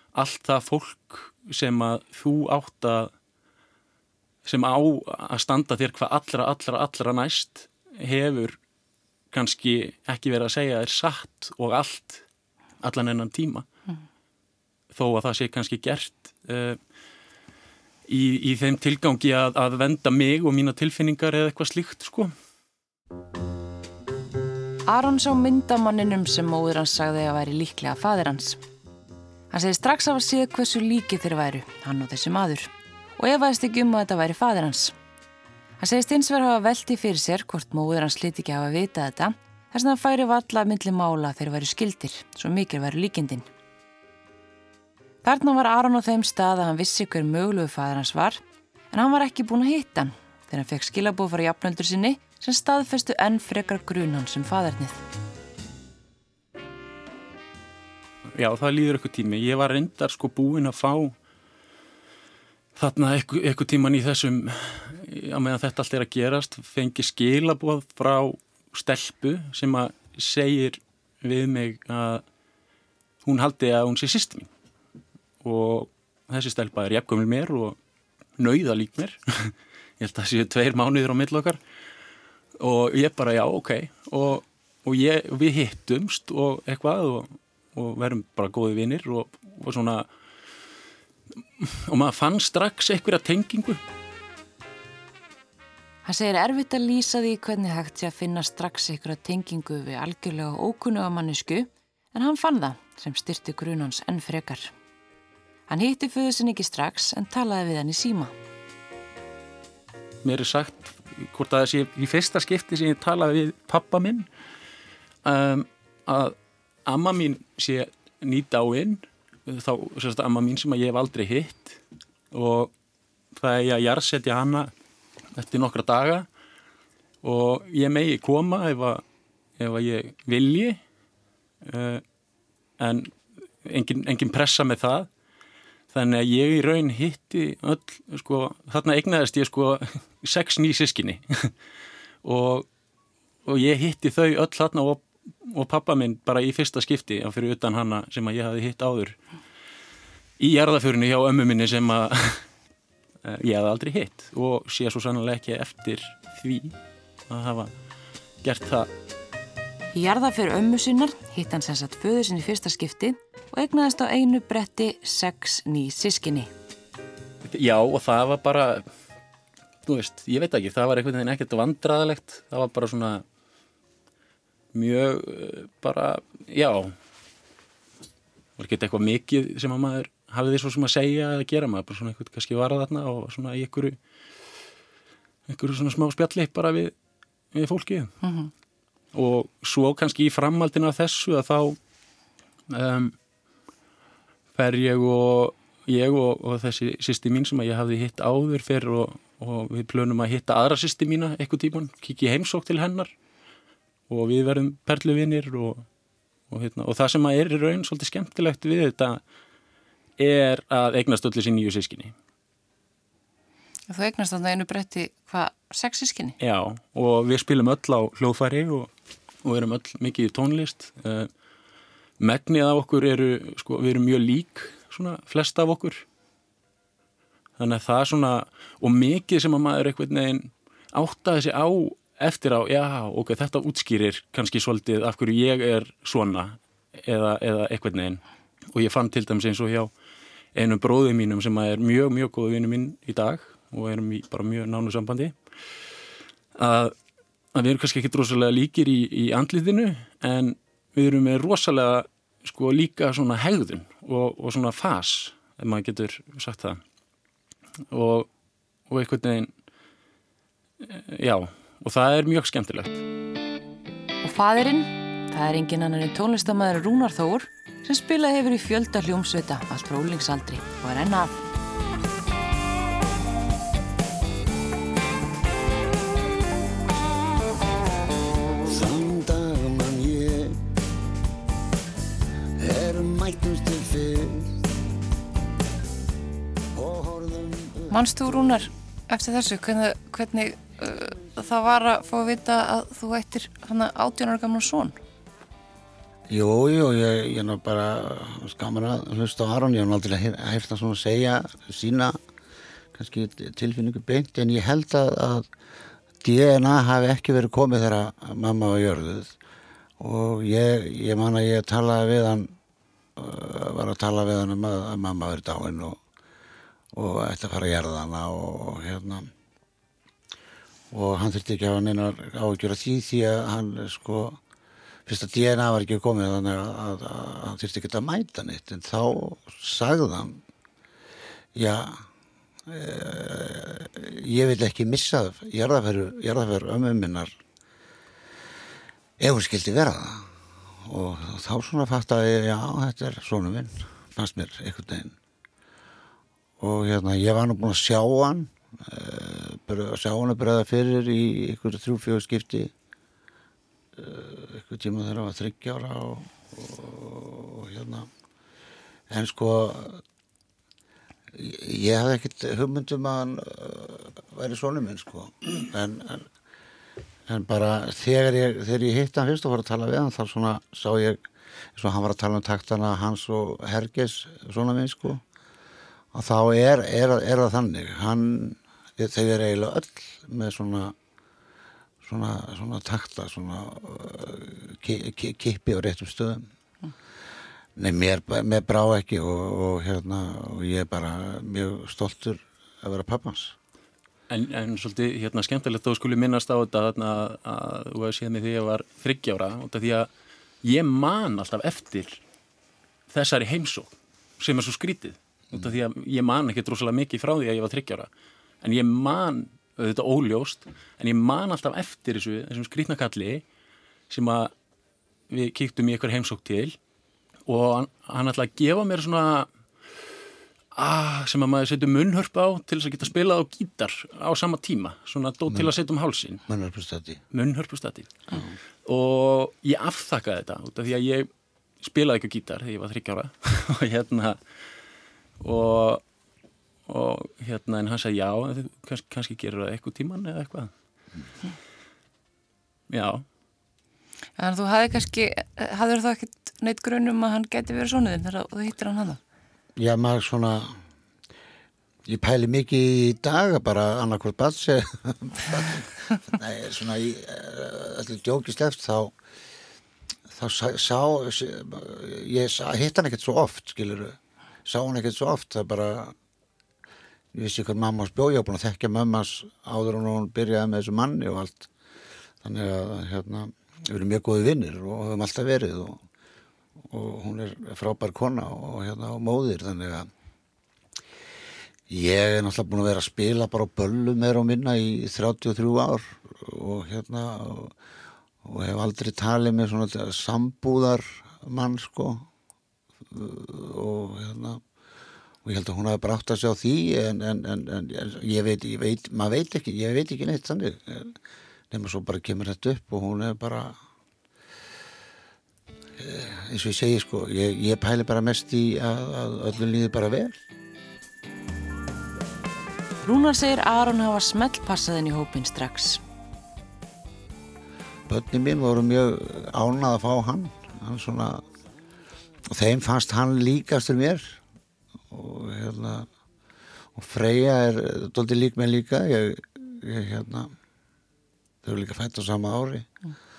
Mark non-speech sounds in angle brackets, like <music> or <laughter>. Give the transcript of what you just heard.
allt það fólk sem að þú átt að sem á að standa þér hvað allra, allra, allra næst hefur kannski ekki verið að segja er satt og allt allan ennan tíma mm. þó að það sé kannski gert uh, í, í þeim tilgangi að, að venda mig og mína tilfinningar eða eitthvað slíkt sko Aron sá myndamanninum sem móður hans sagði að væri líklega fadir hans. Hann segi strax af að séð hversu líkið þeir væru, hann og þessi maður, og efaðist ekki um að þetta væri fadir hans. Hann segist eins verið að hafa veldi fyrir sér hvort móður hans liti ekki hafa vitað þetta, þess að það færi valla myndli mála þeir væri skildir, svo mikil væri líkindin. Þarna var Aron á þeim stað að hann vissi hver mögluðu fadir hans var, en hann var ekki búin að hitta hann þegar hann fekk skilabóð frá jafnöldur sinni sem staðfestu enn frekar grunan sem fadernið. Já, það líður eitthvað tími. Ég var reyndar sko búinn að fá þarna eitthvað tíman í þessum, að meðan þetta allt er að gerast, fengi skilabóð frá stelpu sem að segir við mig að hún haldi að hún sé sýst mín og þessi stelpa er jafnkvæmil mér og nauða lík mér. <laughs> Ég held að það séu tveir mánuður á millokkar og ég bara já ok. Og, og ég, við hittumst og eitthvað og, og verðum bara góði vinnir og, og svona og maður fann strax einhverja tengingu. Hann segir erfitt að lýsa því hvernig hægt sé að finna strax einhverja tengingu við algjörlega ókunnuga mannesku en hann fann það sem styrti grunans enn frekar. Hann hitti föðusin ekki strax en talaði við hann í síma. Mér er sagt hvort að sé í fyrsta skipti sem ég talaði við pappa minn um, að amma mín sé nýt á inn þá sérst amma mín sem ég hef aldrei hitt. Og það er ég að jarðsetja hana eftir nokkra daga. Og ég megi koma ef að, ef að ég vilji uh, en engin, engin pressa með það þannig að ég í raun hitti öll, sko, þarna egnaðist ég sko sex ný sískinni <laughs> og, og ég hitti þau öll þarna og, og pappa minn bara í fyrsta skipti á fyrir utan hanna sem að ég hafi hitt áður í jarðaförinu hjá ömmu minni sem að <laughs> ég hafi aldrei hitt og sé svo sannlega ekki eftir því að hafa gert það. Í jarðaför ömmu sinnar hitt hann sem sagt föður sinni fyrsta skipti og egnaðist á einu bretti sex ný sískinni. Já og það var bara þú veist, ég veit ekki, það var einhvern veginn ekkert vandraðalegt, það var bara svona mjög eh, bara, já var ekki eitthvað mikið sem að maður hafið því svo sem að segja eða gera maður, bara svona eitthvað kannski var að þarna og svona í einhverju einhverju svona smá spjalli bara við, við fólkið mm -hmm. og svo kannski í framaldina af þessu að þá um, fer ég og ég og, og þessi sýsti mín sem ég hafði hitt áður fyrr og, og við plönum að hitta aðra sýsti mína eitthvað típun, kikið heimsók til hennar og við verðum perluvinir og, hérna, og það sem að er í raun svolítið skemmtilegt við þetta er að eignast öllu sín nýju sískinni Þú eignast þannig einu bretti hvað, sex sískinni? Já, og við spilum öll á hljóðfæri og erum öll mikið í tónlist. Uh, megnið af okkur eru, sko, við erum mjög lík svona flesta af okkur. Þannig að það er svona og mikið sem að maður einhvern veginn áttaði sig á eftir á já, ok, þetta útskýrir kannski svolítið af hverju ég er svona eða, eða einhvern veginn. Og ég fann til dæmis eins og hjá einu bróðu mínum sem er mjög, mjög góðu vinnu mín í dag og erum í bara mjög nánu sambandi að, að við erum kannski ekki drosalega líkir í, í andlitinu en við erum með rosalega sko líka svona hegðun og, og svona fas, ef maður getur sagt það og, og einhvern veginn já, og það er mjög skemmtilegt Og fadurinn, það er engin annar en tónlistamæður Rúnar Þór sem spilað hefur í fjölda hljómsveita allt frá úlingsaldri og er ennað. Manst þú Rúnar eftir þessu hvernig, hvernig uh, það var að fá að vita að þú hana átjónar gamla són? Jú, jú, ég, ég er bara skamur að hlusta á Aron, ég hef aldrei hægt að segja sína kannski tilfinningu beint en ég held að, að DNA hafi ekki verið komið þegar mamma var jörðuð og ég, ég man að ég talaði við hann uh, var að tala við hann um að, að mamma verið dáinn og og ætti að fara að gerða hana og, hérna. Og hann þurfti ekki að hafa neina áhugjur af því því að hann sko fyrst að DNA var ekki komið þannig að, að, að hann þurfti ekki að mæta neitt. En þá sagði hann já e, ég vil ekki missa jarðaferður ömmu minnar ef hún skildi vera það. Og þá svona fatt að já þetta er svona minn fannst mér einhvern veginn og hérna ég var nú búin að sjá hann uh, sjá hann að bregða fyrir í ykkur þrjú-fjögur skipti. Uh, ykkur tíma þegar það var þryggjára og, og, og hérna. En sko ég, ég hafði ekkert hugmyndum að hann uh, væri svona minn sko. En, en, en bara þegar ég, ég hitt hann fyrst og var að tala við hann þá svona sá ég eins og hann var að tala um taktana hans og Herges svona minn sko og þá er, er, er það þannig. Hann, þau er eiginlega öll með svona svona, svona takta svona uh, kipi á réttum stöðum. Mm. Nei, mér, mér brá ekki og, og hérna og ég er bara mjög stoltur að vera pappans En, en svolítið hérna skemmtilegt þá skulle minnast á þetta að, að þú hefði séð mig því að ég var þryggjára og því að ég man alltaf eftir þessari heimsók sem er svo skrítið út af því að ég man ekki droslega mikið frá því að ég var þryggjára en ég man, þetta er óljóst en ég man alltaf eftir þessu þessum skrítnakalli sem að við kíktum í eitthvað heimsók til og hann, hann að gefa mér svona ah, sem að maður setja munnhörp á til þess að geta spilað á gítar á sama tíma svona dó til að setja um hálsin munnhörpustati munnhörpustati mm. og ég afþakkaði þetta út af því að ég spilaði ekki á gítar þegar ég var þryggjára <laughs> og hérna og, og hérna en hann sagði já, kannski, kannski gerur það eitthvað tíman eða eitthvað. Já. Þannig að þú hafði kannski hafður þá ekkert neitt grunum að hann geti verið svonuðin þegar þú hittir hann hann Já, maður svona ég pæli mikið í dag bara annarkvöld batsi <laughs> Nei, svona í allir djókisleft þá þá sá ég hitt hann ekkert svo oft, skiluru sá hún ekkert svo oft það bara ég vissi hvað mammas bjóði á búin að þekkja mammas áður og hún byrjaði með þessu manni og allt. Þannig að hérna við erum mjög góði vinnir og höfum alltaf verið og, og hún er frábær kona og hérna og móðir þannig að ég er náttúrulega búin að vera að spila bara á böllu meira og minna í 33 ár og hérna og, og hef aldrei talið með svona sambúðar mann sko og hérna og ég held að hún hafi brátt að sjá því en, en, en, en ég veit, ég veit maður veit ekki, ég veit ekki neitt þannig nema svo bara kemur þetta upp og hún er bara eh, eins og ég segi sko ég, ég pæli bara mest í að, að öllum líði bara vel. Rúnar segir Aron hafa smellpassaðin í hópin strax. Bönni mín voru mjög ánað að fá hann. Hann svona og þeim fannst hann líkastur mér. Og hérna og Freyja er doldið lík með líka. Ég, ég hérna þau eru líka fætt á sama ári. Mm.